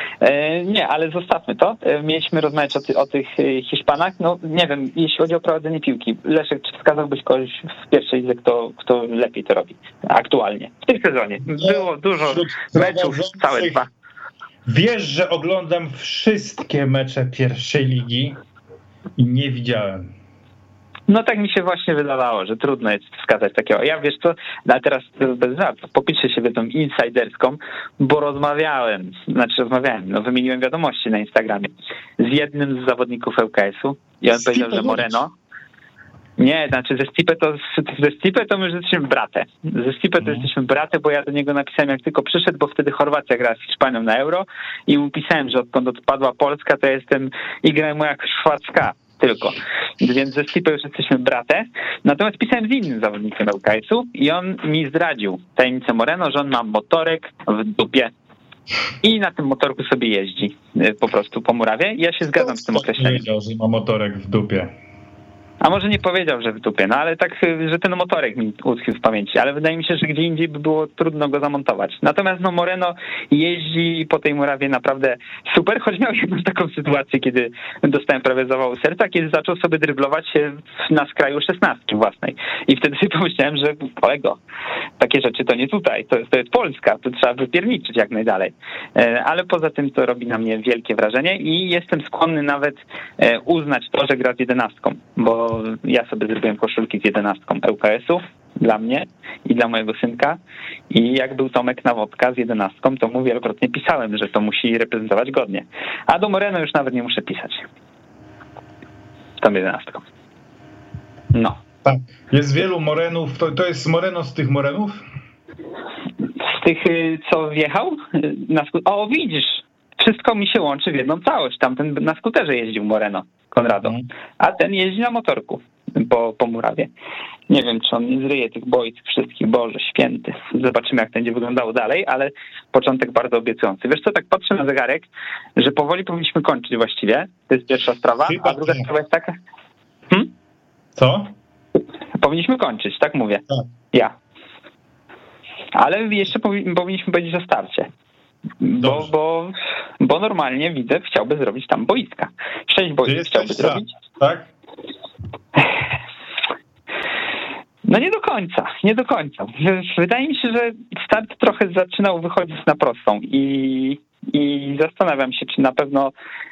E, nie, ale zostawmy to. E, mieliśmy rozmawiać o, ty, o tych e, Hiszpanach. No nie wiem, jeśli chodzi o prowadzenie piłki. Leszek, czy wskazałbyś kogoś w pierwszej lidze, kto, kto lepiej to robi aktualnie? W tym sezonie. Było dużo meczów, całe dwa. Wiesz, że oglądam wszystkie mecze pierwszej ligi nie widziałem. No tak mi się właśnie wydawało, że trudno jest wskazać takiego. Ja wiesz co, no, a teraz bez żartów, popiszę się tą insiderską, bo rozmawiałem, znaczy rozmawiałem, no wymieniłem wiadomości na Instagramie z jednym z zawodników ŁKS-u i on powiedział, że Moreno, nie, znaczy ze Stipe to, ze Stipe to my już jesteśmy brate. Ze Stipe to mhm. jesteśmy brate, bo ja do niego napisałem jak tylko przyszedł, bo wtedy Chorwacja gra z Hiszpanią na Euro i mu pisałem, że odkąd odpadła Polska, to jestem i grałem mu jak szwacka tylko. Więc ze Stipe już jesteśmy brate. Natomiast pisałem z innym zawodnikiem LKS-u i on mi zdradził tajemnicę Moreno, że on ma motorek w dupie i na tym motorku sobie jeździ y, po prostu po murawie. Ja się zgadzam z tym określeniem. Wiedział, że ma motorek w dupie. A może nie powiedział, że w dupie, no ale tak, że ten motorek mi utkwił w pamięci, ale wydaje mi się, że gdzie indziej by było trudno go zamontować. Natomiast no Moreno jeździ po tej murawie naprawdę super, choć miał jedną taką sytuację, kiedy dostałem prawie zawału serca, kiedy zaczął sobie dryblować się na skraju szesnastki własnej. I wtedy sobie pomyślałem, że kolego, takie rzeczy to nie tutaj, to, to jest Polska, to trzeba wypierniczyć jak najdalej. E, ale poza tym to robi na mnie wielkie wrażenie i jestem skłonny nawet e, uznać to, że gra z jedenastką, bo ja sobie zrobiłem koszulki z jedenastką ŁKS-u dla mnie i dla mojego synka i jak był Tomek Nawodka z jedenastką, to mu wielokrotnie pisałem, że to musi reprezentować godnie. A do Moreno już nawet nie muszę pisać. Tą jedenastką. No. Tak. Jest wielu Morenów. To, to jest Moreno z tych Morenów? Z tych, y, co wjechał? Y, na o, widzisz, wszystko mi się łączy w jedną całość. Tamten na skuterze jeździł Moreno, Konrado, mhm. a ten jeździ na motorku po, po murawie. Nie wiem, czy on nie zryje tych boisk wszystkich, Boże Święty. Zobaczymy, jak to będzie wyglądało dalej, ale początek bardzo obiecujący. Wiesz co, tak patrzę na zegarek, że powoli powinniśmy kończyć właściwie. To jest pierwsza sprawa, a druga sprawa jest taka... Hmm? Co? Powinniśmy kończyć, tak mówię. Tak. Ja. Ale jeszcze powinniśmy powiedzieć o starcie. Bo, bo, bo normalnie widzę, chciałby zrobić tam boiska. Sześć boisk chciałby zrobić. Tak? No nie do końca, nie do końca. Wydaje mi się, że start trochę zaczynał wychodzić na prostą i, i zastanawiam się, czy na pewno